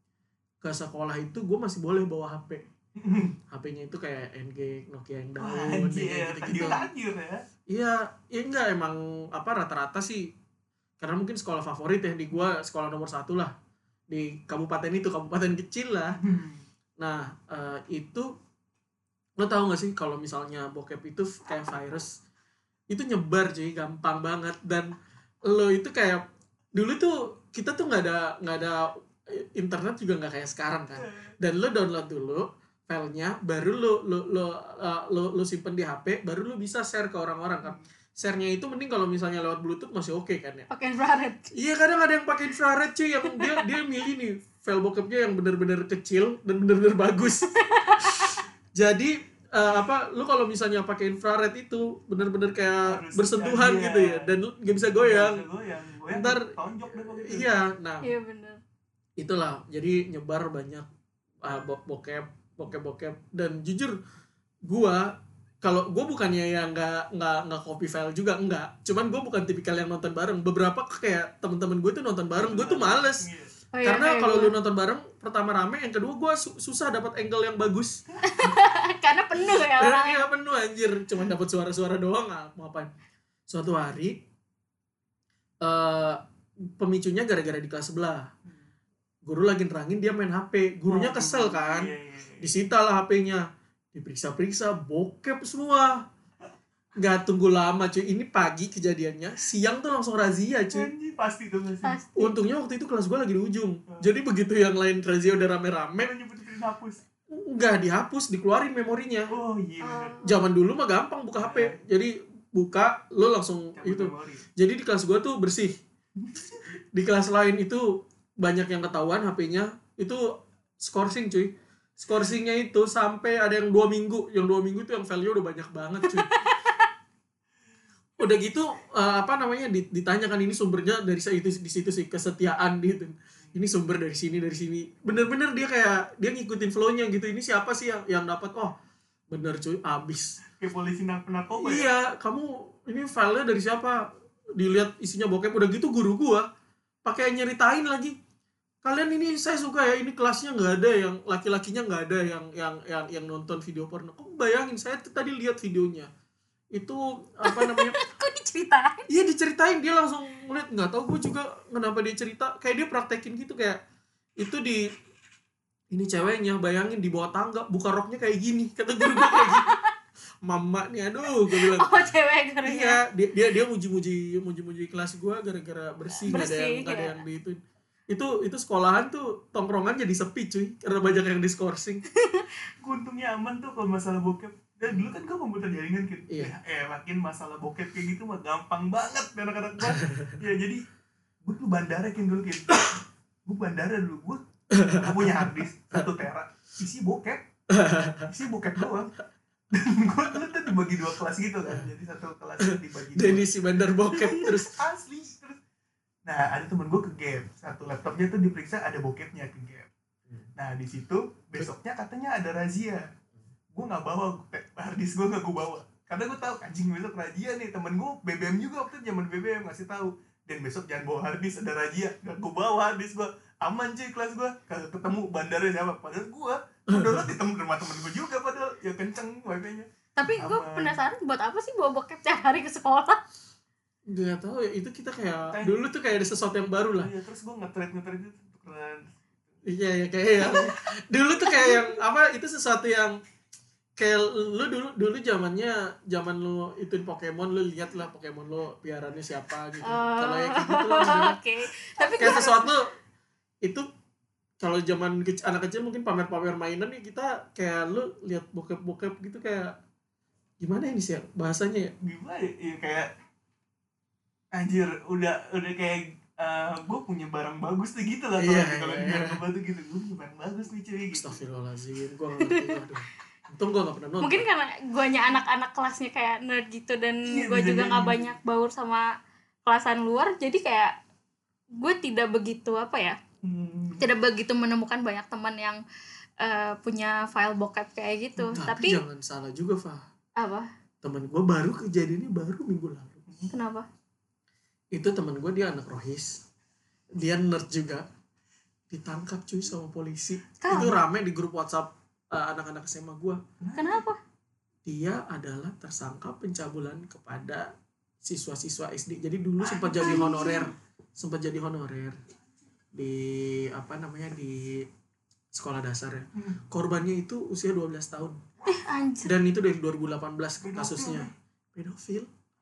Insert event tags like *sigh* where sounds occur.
ke sekolah itu gue masih boleh bawa HP HP-nya *laughs* itu kayak NG Nokia yang daun gitu-gitu. ya. Iya, ya enggak emang apa rata-rata sih. Karena mungkin sekolah favorit ya di gua sekolah nomor satu lah. Di kabupaten itu kabupaten kecil lah. Nah eh, itu lo tau gak sih kalau misalnya bokep itu kayak virus itu nyebar cuy gampang banget. Dan lo itu kayak dulu tuh kita tuh nggak ada nggak ada internet juga nggak kayak sekarang kan. Dan lo download dulu filenya baru lo lo lo uh, lo, lo simpen di HP baru lo bisa share ke orang-orang kan. Share-nya itu mending kalau misalnya lewat bluetooth masih oke kan ya? Pakai infrared. Iya kadang ada yang pakai infrared cuy. Yang dia dia milih nih file bokepnya yang bener-bener kecil dan bener-bener bagus. *laughs* Jadi eh, apa lu kalau misalnya pakai infrared itu bener-bener kayak Harus bersentuhan iya. gitu ya dan lu gak bisa goyang Bisa goyang. Goyang Ntar- gitu. iya nah iya bener itulah jadi nyebar banyak uh, bo- bokep bokep bokep dan jujur gua kalau gua bukannya yang nggak nggak nggak copy file juga enggak cuman gua bukan tipikal yang nonton bareng beberapa kayak temen-temen gue tuh nonton bareng gue tuh males Iya. Oh, iya, karena kayak kalau gua. lu nonton bareng pertama rame yang kedua gua su- susah dapat angle yang bagus *laughs* *laughs* karena penuh ya karena orang iya penuh anjir. Cuman dapat suara-suara doang ah, mau apa suatu hari eh pemicunya gara-gara di kelas sebelah. Guru lagi nerangin dia main HP gurunya kesel kan? Iya, iya, iya. disita lah HP-nya diperiksa-periksa bokep semua. Nggak tunggu lama cuy. Ini pagi kejadiannya. Siang tuh langsung razia cuy. Anjing, pasti tuh pasti. pasti. Untungnya waktu itu kelas gue lagi di ujung. Jadi begitu yang lain razia udah rame-rame Memang nyebut-nyebutin hapus. nggak dihapus dikeluarin memorinya Oh iya. bener. zaman dulu mah gampang buka HP jadi buka lo langsung Cabut itu memori. jadi di kelas gue tuh bersih *laughs* di kelas lain itu banyak yang ketahuan HP-nya itu scoring cuy scoringnya itu sampai ada yang dua minggu yang dua minggu itu yang value udah banyak banget cuy *laughs* udah gitu eh, apa namanya dit- ditanyakan ini sumbernya dari sa- itu di situ sih kesetiaan gitu ini sumber dari sini dari sini. Bener-bener dia kayak dia ngikutin flow-nya gitu. Ini siapa sih yang yang dapat? Oh bener cuy abis. Kayak polisi narkoba ya. iya kamu ini filenya dari siapa? Dilihat isinya bokep. Udah gitu guru gua pakai nyeritain lagi. Kalian ini saya suka ya ini kelasnya nggak ada yang laki-lakinya nggak ada yang yang yang yang nonton video porno. Kamu bayangin saya tadi lihat videonya. Itu apa namanya *laughs* *laughs* diceritain. Iya diceritain. Dia langsung ngeliat nggak tahu gue juga kenapa dia cerita. Kayak dia praktekin gitu kayak itu di ini ceweknya bayangin di bawah tangga buka roknya kayak gini kata guru gue kayak gitu. *laughs* Mama nih aduh gue bilang. Oh cewek gurunya iya dia dia dia muji-muji muji-muji kelas gue gara-gara bersih nggak ada yang Bersih, nggak ada ya. yang di itu itu itu sekolahan tuh tongkrongan jadi sepi cuy karena banyak yang diskorsing *laughs* Untungnya aman tuh kalau masalah bokep. Dan dulu kan gue komputer jaringan kan. Iya. Eh, makin masalah bokep kayak gitu mah gampang banget anak-anak gue. *laughs* ya jadi gue tuh bandara kan dulu kan. gue bandara dulu gue gue punya harddisk satu tera isi bokep isi bokep doang dan gue dulu tuh dibagi dua kelas gitu kan jadi satu kelas dibagi dua Denny si bandar bokep terus asli terus nah ada temen gue ke gap satu laptopnya tuh diperiksa ada bokepnya ke gap Hmm. nah di situ besoknya katanya ada razia gue nggak bawa harddisk gue nggak gue bawa. Karena gue tahu anjing besok razia nih temen gue BBM juga waktu itu zaman BBM ngasih tahu. Dan besok jangan bawa harddisk ada razia. Gak gue bawa harddisk gue aman cuy kelas gue kagak ketemu bandarnya siapa. Padahal gue download di temen rumah temen gue juga padahal ya kenceng wifi nya tapi gue penasaran buat apa sih bawa bokep tiap hari ke sekolah? Gak tahu ya itu kita kayak Kayak- dulu tuh kayak ada sesuatu yang baru lah. iya terus gue nge-thread nge-thread itu keren Iya ya kayak yang *laughs* dulu tuh kayak yang apa itu sesuatu yang kayak lu dulu dulu zamannya zaman lu ituin Pokemon lu lihat lah Pokemon lu piarannya siapa gitu. Kalau yang kayak gitu lah *laughs* Oh, oke. Tapi kayak gue sesuatu itu kalau zaman kecil, anak kecil mungkin pamer-pamer mainan nih kita kayak lu lihat bokep-bokep gitu kayak gimana ini sih ya bahasanya ya? Gimana ya, ya kayak anjir udah udah kayak gue punya barang bagus tuh gitu lah kalau Iya, kalau iya, iya. ngebantu gitu. Gue punya barang bagus nih cuy gitu. Astagfirullahaladzim gua gak ngerti aduh untung gua gak pernah nonton. Mungkin karena guanya anak-anak kelasnya kayak nerd gitu dan Iya, gue bisa juga jadi. nggak banyak baur sama kelasan luar jadi kayak gue tidak begitu apa ya Hmm. tidak begitu menemukan banyak teman yang eh, punya file bokep kayak gitu. Tapi, tapi jangan salah juga Fah apa? Temen gua baru kejadiannya baru minggu lalu. Kenapa? Itu temen gue dia anak rohis. Dia nerd juga. Ditangkap cuy sama polisi. Kamu? itu rame di grup WhatsApp uh, anak-anak SMA gue kenapa? Dia adalah tersangka pencabulan kepada siswa-siswa SD jadi dulu sempat jadi honorer. Sempat jadi honorer di apa namanya di sekolah dasar ya. Hmm. korbannya itu usia 12 tahun. Eh anjir dan itu dari 2018 Pedofil, kasusnya. nih. pedofil.